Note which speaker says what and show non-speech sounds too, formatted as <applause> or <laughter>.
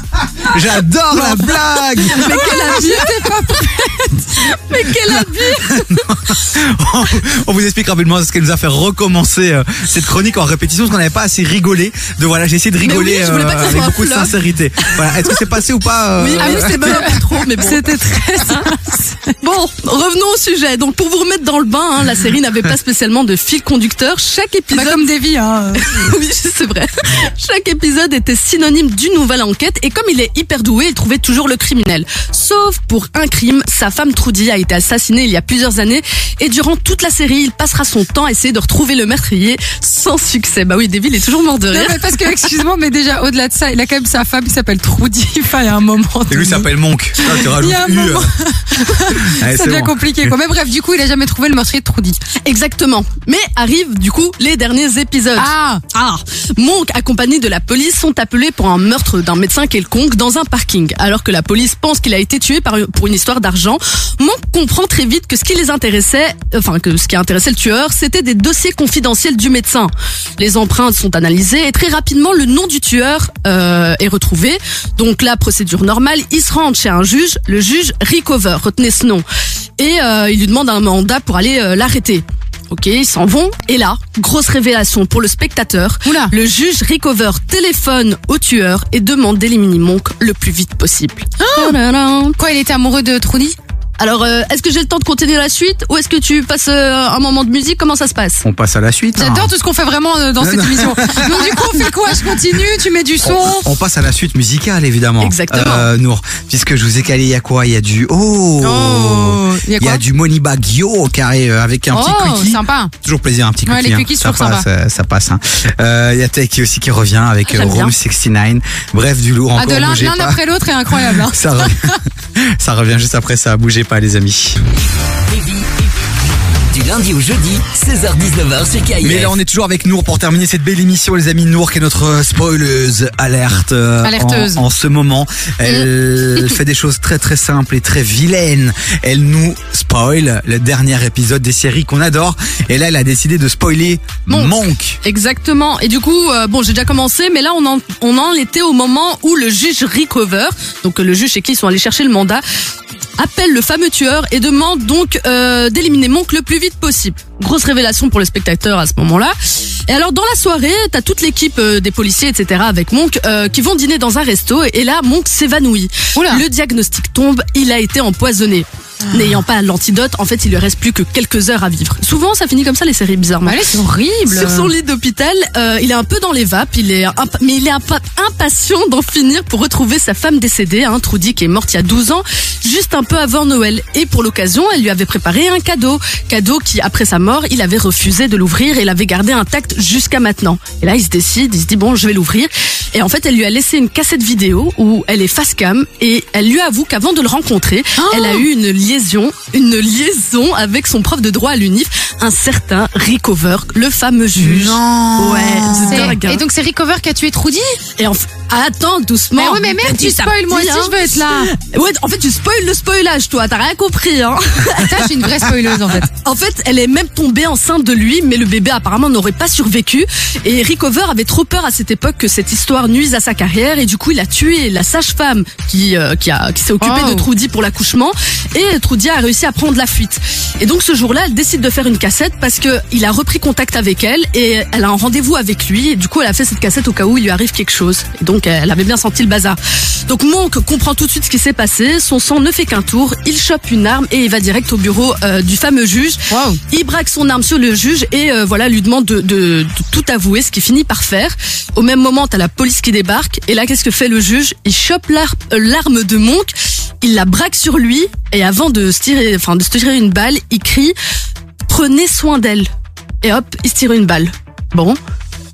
Speaker 1: J'adore
Speaker 2: <laughs>
Speaker 1: la blague.
Speaker 3: <laughs>
Speaker 2: Mais quel abus Mais quel abus
Speaker 1: On vous explique rapidement ce qu'elle nous a fait recommencer euh, cette chronique en répétition parce qu'on n'avait pas assez rigolé. De voilà, j'ai essayé de
Speaker 2: Mais oui,
Speaker 1: rigoler euh,
Speaker 2: je voulais pas que ça
Speaker 1: avec
Speaker 2: soit un
Speaker 1: beaucoup de
Speaker 2: flop.
Speaker 1: sincérité. Voilà, est-ce que c'est passé ou pas euh,
Speaker 2: Ah oui, c'est pas trop, mais bon.
Speaker 3: C'était très
Speaker 2: Bon, revenons au sujet. Donc, pour vous remettre dans le bain, hein, la série n'avait pas spécialement de fil conducteur. Chaque
Speaker 3: Pas
Speaker 2: épisode,
Speaker 3: Bah, comme des vies, hein.
Speaker 2: <laughs> oui, c'est vrai. Chaque épisode était synonyme d'une nouvelle enquête. Et comme il est hyper doué, il trouvait toujours le criminel. Sauf pour un crime, sa femme Trudy a été assassinée il y a plusieurs années. Et durant toute la série, il passera son temps à essayer de retrouver le meurtrier sans succès. Bah oui, Devil est toujours mort de
Speaker 3: Non,
Speaker 2: rire.
Speaker 3: mais parce que, excuse-moi, mais déjà, au-delà de ça, il a quand même sa femme qui s'appelle Trudy. <laughs> Enfin, il y a un moment.
Speaker 1: Et lui
Speaker 3: donné,
Speaker 1: s'appelle
Speaker 2: <laughs>
Speaker 1: Monk. Ah, tu rajoutes
Speaker 3: Il y a un
Speaker 1: U,
Speaker 3: moment.
Speaker 1: euh. Allez,
Speaker 3: Ça
Speaker 1: c'est
Speaker 3: devient
Speaker 1: bon.
Speaker 3: compliqué, quoi. Mais bref, du coup, il a jamais trouvé le meurtrier de Trudy.
Speaker 2: Exactement. Mais arrivent du coup les derniers épisodes.
Speaker 3: Ah!
Speaker 2: Ah Monk, accompagné de la police, sont appelés pour un meurtre d'un médecin quelconque dans un parking. Alors que la police pense qu'il a été tué par, pour une histoire d'argent, Monk comprend très vite que ce qui les intéressait, enfin que ce qui intéressait le tueur, c'était des dossiers confidentiels du médecin. Les empreintes sont analysées et très rapidement le nom du tueur euh, est retrouvé. Donc la procédure normale, il se rend chez un juge, le juge Rickover, retenez ce nom. Et euh, il lui demande un mandat pour aller euh, l'arrêter. Ok, ils s'en vont. Et là, grosse révélation pour le spectateur.
Speaker 3: Oula.
Speaker 2: Le juge Rickover téléphone au tueur et demande d'éliminer Monk le plus vite possible. Tadadam.
Speaker 3: Quoi, il était amoureux de Trudy?
Speaker 2: Alors, euh, est-ce que j'ai le temps de continuer la suite ou est-ce que tu passes euh, un moment de musique Comment ça se passe
Speaker 1: On passe à la suite. hein.
Speaker 3: J'adore tout ce qu'on fait vraiment euh, dans cette émission. Donc, du coup, on fait quoi? Je continue, tu mets du son.
Speaker 1: On passe à la suite musicale, évidemment.
Speaker 2: Exactement.
Speaker 1: Euh, Nour, puisque je vous ai calé, il y a quoi Il y a du. Oh
Speaker 3: Oh, il y
Speaker 1: Il
Speaker 3: a
Speaker 1: y
Speaker 3: quoi
Speaker 1: a du Moneybag Yo au carré euh, avec un petit
Speaker 3: Oh,
Speaker 1: cookie.
Speaker 3: sympa.
Speaker 1: Toujours plaisir, un petit
Speaker 3: Ouais,
Speaker 1: cookie.
Speaker 3: les
Speaker 1: hein.
Speaker 3: cookies,
Speaker 1: ça,
Speaker 3: toujours
Speaker 1: passe, euh, ça passe. hein. Euh, Il y a Tech aussi qui revient avec
Speaker 2: Ah,
Speaker 1: euh,
Speaker 2: j'aime bien.
Speaker 1: Room 69. Bref, du lourd
Speaker 3: Ah,
Speaker 1: encore.
Speaker 3: de l'un
Speaker 1: bougez
Speaker 3: l'un
Speaker 1: pas.
Speaker 3: après l'autre est incroyable. hein.
Speaker 1: <laughs> Ça revient. ça revient juste après ça. Bougez pas, les amis.
Speaker 4: Du lundi au jeudi, 16h-19h sur KIF.
Speaker 1: Mais là, on est toujours avec Nour pour terminer cette belle émission, les amis. Nour, qui est notre spoileuse alerte euh,
Speaker 3: Alerteuse.
Speaker 1: En, en ce moment.
Speaker 3: <laughs>
Speaker 1: Elle euh, fait des choses très très simples et très vilaines. Elle nous spoil le dernier épisode des séries qu'on adore. Et là, elle a décidé de spoiler Monk.
Speaker 2: Monk. Exactement. Et du coup, euh, bon, j'ai déjà commencé, mais là, on en, on en était au moment où le juge Rickover, donc euh, le juge chez qui ils sont allés chercher le mandat, appelle le fameux tueur et demande donc euh, d'éliminer Monk le plus vite possible. Grosse révélation pour le spectateur à ce moment-là. Et alors, dans la soirée, t'as toute l'équipe euh, des policiers, etc., avec Monk, euh, qui vont dîner dans un resto, et là, Monk s'évanouit.
Speaker 3: Oula.
Speaker 2: Le diagnostic tombe, il a été empoisonné. N'ayant pas l'antidote, en fait, il lui reste plus que quelques heures à vivre. Souvent, ça finit comme ça les séries bizarrement.
Speaker 3: Allez, c'est horrible. Oh,
Speaker 2: Sur son lit d'hôpital, euh, il est un peu dans les vapes, il est imp- mais il est imp- impatient d'en finir pour retrouver sa femme décédée, hein, Trudy, qui est morte il y a 12 ans, juste un peu avant Noël. Et pour l'occasion, elle lui avait préparé un cadeau. Cadeau qui, après sa mort, il avait refusé de l'ouvrir et l'avait gardé intact jusqu'à maintenant. Et là, il se décide, il se dit, bon, je vais l'ouvrir. Et en fait, elle lui a laissé une cassette vidéo où elle est face cam et elle lui avoue qu'avant de le rencontrer, elle a
Speaker 3: Oh
Speaker 2: eu une liaison, une liaison avec son prof de droit à l'UNIF, un certain Rickover, le fameux juge.
Speaker 1: Non.
Speaker 2: Ouais, c'est dingue.
Speaker 3: C'est-
Speaker 2: hein.
Speaker 3: Et donc c'est Recover qui a tué Trudy
Speaker 2: Et en f- attends doucement.
Speaker 3: Mais oui, mais merde, tu
Speaker 2: Et t'as
Speaker 3: spoil, moi
Speaker 2: dit,
Speaker 3: aussi
Speaker 2: hein.
Speaker 3: je veux être là.
Speaker 2: Ouais, en fait, tu spoil le spoilage, toi. T'as rien compris, hein.
Speaker 3: Putain, je suis une vraie spoileuse en fait.
Speaker 2: En fait, elle est même tombée enceinte de lui, mais le bébé apparemment n'aurait pas survécu. Et Rickover avait trop peur à cette époque que cette histoire nuise à sa carrière, et du coup, il a tué la sage-femme qui euh, qui, a- qui s'est occupée
Speaker 3: Oh.
Speaker 2: de Trudy pour l'accouchement. Et Trudy a réussi à prendre la fuite. Et donc, ce jour-là, elle décide de faire une cassette parce que il a repris contact avec elle et elle a un rendez-vous avec lui. Et du coup, elle a fait cette cassette au cas où il lui arrive quelque chose. Et donc, donc elle avait bien senti le bazar. Donc Monk comprend tout de suite ce qui s'est passé, son sang ne fait qu'un tour, il chope une arme et il va direct au bureau euh, du fameux juge.
Speaker 3: Wow.
Speaker 2: Il braque son arme sur le juge et euh, voilà lui demande de, de- de tout avouer, ce qu'il finit par faire. Au même moment, t'as la police qui débarque et là, qu'est-ce que fait le juge Il chope l'ar- euh, l'arme de Monk, il la braque sur lui et avant de se tirer, enfin de se tirer une balle, il crie "Prenez soin d'elle" et hop, il se tire une balle. Bon,